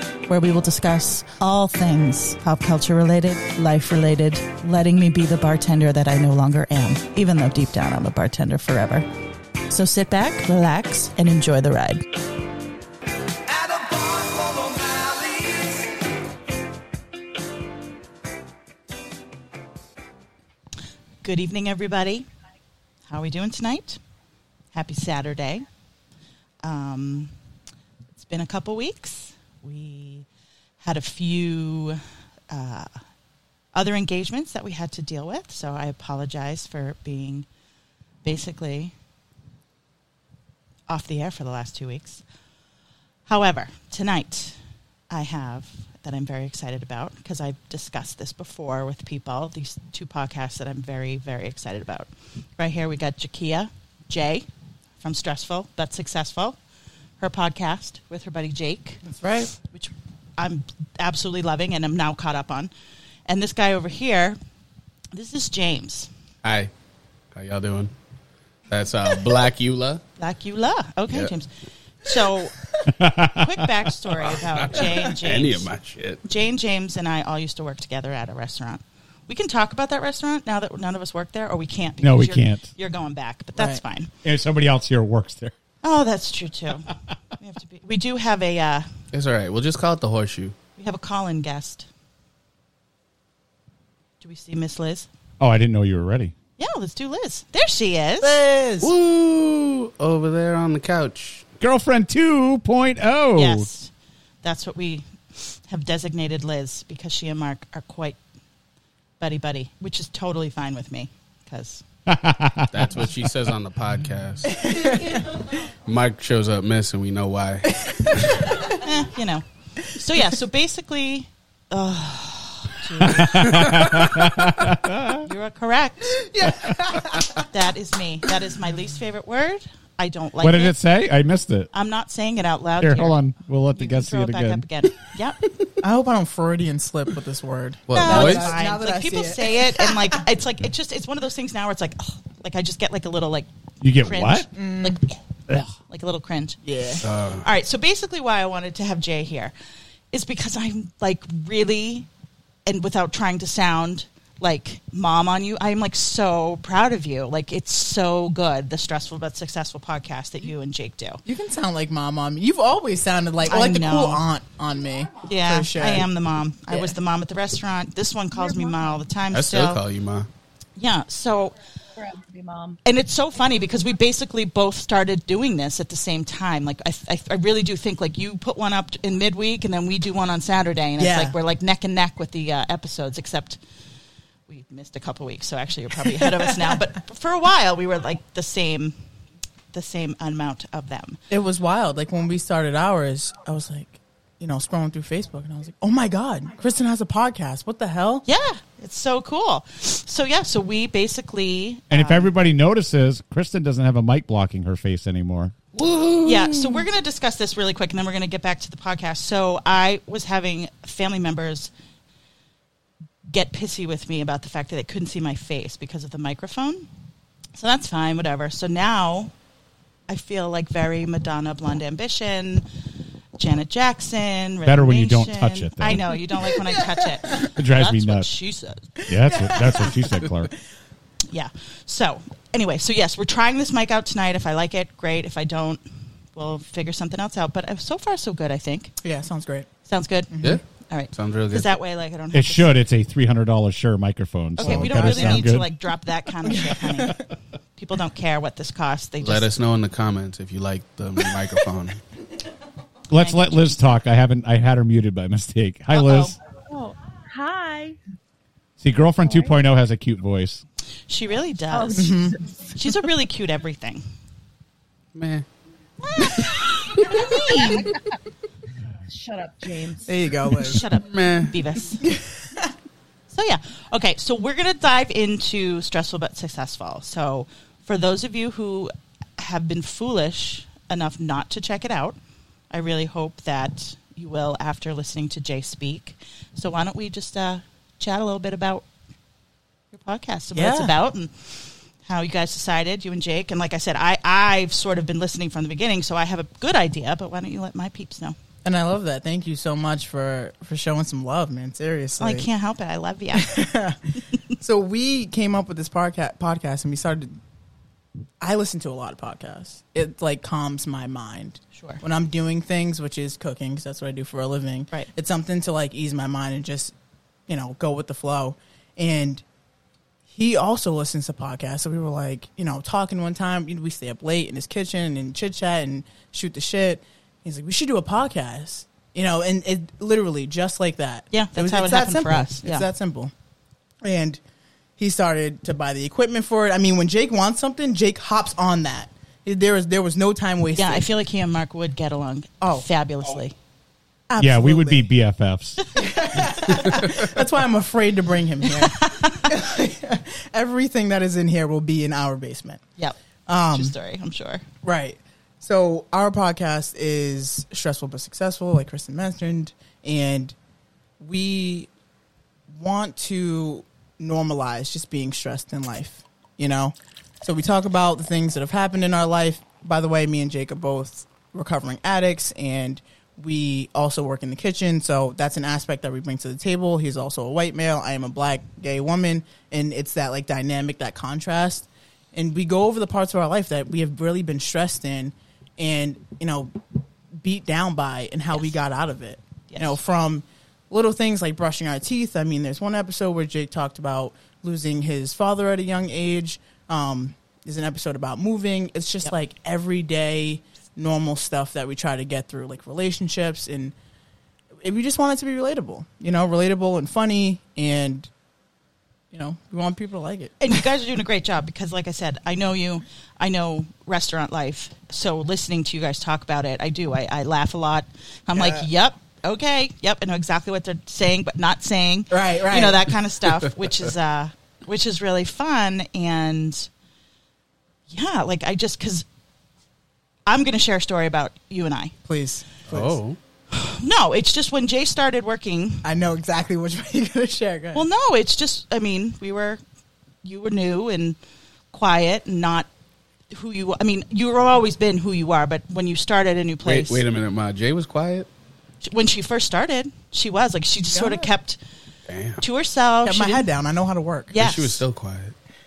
where we will discuss all things pop culture related, life related, letting me be the bartender that I no longer am, even though deep down I'm a bartender forever. So sit back, relax, and enjoy the ride. At a bar called O'Malley's. Good evening, everybody. How are we doing tonight? Happy Saturday. Um, it's been a couple weeks. We had a few uh, other engagements that we had to deal with, so I apologize for being basically off the air for the last two weeks. However, tonight I have that I'm very excited about because I've discussed this before with people. These two podcasts that I'm very, very excited about. Right here, we got Jakia Jay from Stressful But Successful, her podcast with her buddy Jake, That's right. which I'm absolutely loving and I'm now caught up on. And this guy over here, this is James Hi. How y'all doing? That's uh, Black Eula. Black You Love. Okay, Yeah. James. So, quick backstory about Jay and James. Any of my shit. Jane James and I all used to work together at a restaurant. We can talk about that restaurant now that none of us work there, or we can't. No, we because you're- can't. You're going back, but that's Right. fine. And somebody else here works there. Oh, that's true too. we have to be. We do have a uh, It's all right. We'll just call it the horseshoe. we have a call-in guest. Do we see Miss Liz? Oh, I didn't know you were ready. Yeah, let's do Liz. There she is. Woo! Over there on the couch. Girlfriend oh. 2.0. Yes, that's what we have designated Liz because she and Mark are quite buddy buddy, which is totally fine with me because That's what she says on the podcast. Mike shows up missing. We know why. you know. So yeah, so basically, oh, geez. you are correct. that is me. That is my least favorite word. I don't like What did it. it say? I missed it. I'm not saying it out loud. Here, hold on. We'll let Uh, the You can guests see throw it it back again. up again. Yep. I hope I don't Freudian slip with this word. What, No, it's voice? fine. Now that like I see people it. say it, and like it's like it's just it's one of those things now where it's like, ugh, like I just get like a little like You get cringe, what? Mm. like like a little cringe. Yeah. Uh, All right. So basically, why I wanted to have Jay here is because I'm like really, and without trying to sound like mom on you, I'm like so proud of you. Like it's so good, the stressful but successful podcast that you and Jake do. You can sound like mom on me. You've always sounded like I like the know. cool aunt on me. Yeah, for sure. I am the mom. I was Yeah. the mom at the restaurant. This one calls me mom all the time. I still call you ma. Yeah. So proud to be mom. and it's so funny because we basically both started doing this at the same time. Like I, I, I really do think like you put one up in midweek and then we do one on Saturday, and Yeah. it's like we're like neck and neck with the uh, episodes, except we missed a couple weeks, so actually you're probably ahead of us now. But for a while, we were like the same, the same amount of them. It was wild. Like when we started ours, I was like, you know, scrolling through Facebook, and I was like, oh my god, Kristen has a podcast. What the hell? Yeah, it's so cool. So yeah, so we basically And if everybody notices, Kristen doesn't have a mic blocking her face anymore. Yeah, so we're going to discuss this really quick, and then we're going to get back to the podcast. So I was having family members get pissy with me about the fact that they couldn't see my face because of the microphone. So that's fine, whatever. So now I feel like very Madonna, Blonde Ambition, Janet Jackson. Red Better when you don't Nation. touch it, though. I know you don't like when I touch it. It drives that's me what nuts. she said. Yeah, that's what, that's what she said, Clark. Yeah. So anyway, so yes, we're trying this mic out tonight. If I like it, great. If I don't, we'll figure something else out. But uh, so far, so good. I think Yeah, sounds great. sounds good. Yeah? All right. Mm-hmm. Sounds real Because good. that way, like, I don't. Have It to- should. It's a $300 Sure microphone. Okay, so we it don't better really sound need good. to like drop that kind of shit, honey. People don't care what this costs. They just Let us know in the comments if you like the microphone. Let's let Liz talk. I haven't. I had her muted by mistake. Hi, Uh-oh. Liz. Oh, hi. See, girlfriend 2.0 has a cute voice. She really Oh, does. Jesus. She's a really cute everything. Man. Shut up, James. There you go, Liz. Shut up, Meh. Beavis. so yeah, okay. So we're gonna dive into stressful but successful. So for those of you who have been foolish enough not to check it out, I really hope that you will after listening to Jay speak. So why don't we just uh, chat a little bit about your podcast and what it's Yeah. about and how you guys decided, you and Jake. And like I said, I, I've sort of been listening from the beginning, so I have a good idea, but why don't you let my peeps know? And I love that. Thank you so much for for showing some love, man. Seriously. I can't help it. I love you. So we came up with this podcast podcast and we started I listen to a lot of podcasts. It like calms my mind. Sure. When I'm doing things, which is cooking, because that's what I do for a living. Right. It's something to like ease my mind and just, you know, go with the flow. And he also listens to podcasts. So we were like, you know, talking one time. you know, We stay up late in his kitchen and chit chat and shoot the shit. He's like, we should do a podcast. You know, and it literally just like that. Yeah, It that's was- how it it's that happened for simple. us. Yeah. It's that simple. And he started to buy the equipment for it. I mean, when Jake wants something, Jake hops on that. There is there was no time wasted. yeah, I feel like he and Mark would get along Oh. fabulously. Yeah, we would be Absolutely. BFFs. That's why I'm afraid to bring him here. Everything that is in here will be in our basement. Yep. True story, I'm sure. Right. So our podcast is stressful but successful, like Kristen mentioned, and we want to normalize just being stressed in life. You know, so we talk about the things that have happened in our life. By the way, me and Jake are both recovering addicts, and we also work in the kitchen. So that's an aspect that we bring to the table. He's also a white male. I am a black gay woman, and it's that like dynamic, that contrast and we go over the parts of our life that we have really been stressed in and you know beat down by and how we got out of it Yes. you know from little things like brushing our teeth i mean there's one episode where jake talked about losing his father at a young age um, there's an episode about moving it's just Yep. like everyday normal stuff that we try to get through like relationships and and we just want it to be relatable you know relatable and funny and you know we want people to like it and you guys are doing a great job because like i said i know you i know restaurant life so listening to you guys talk about it i do i, I laugh a lot i'm like yep okay yep i know exactly what they're saying but not saying Right, you right. know that kind of stuff which is uh which is really fun and yeah like i just because i'm going to share a story about you and i please please Oh, no it's just when jay started working I know exactly which one you're gonna share. Go ahead. Well, no, it's just I mean, we were you were new and quiet and not who you I mean, you were always been who you are, but when you start at a new wait, place wait a minute. My Jay was quiet. when she first started, she was like she just sort of Yeah. kept Damn. to herself. Got She my head didn't- down. I know how to work. Yes. She was still quiet.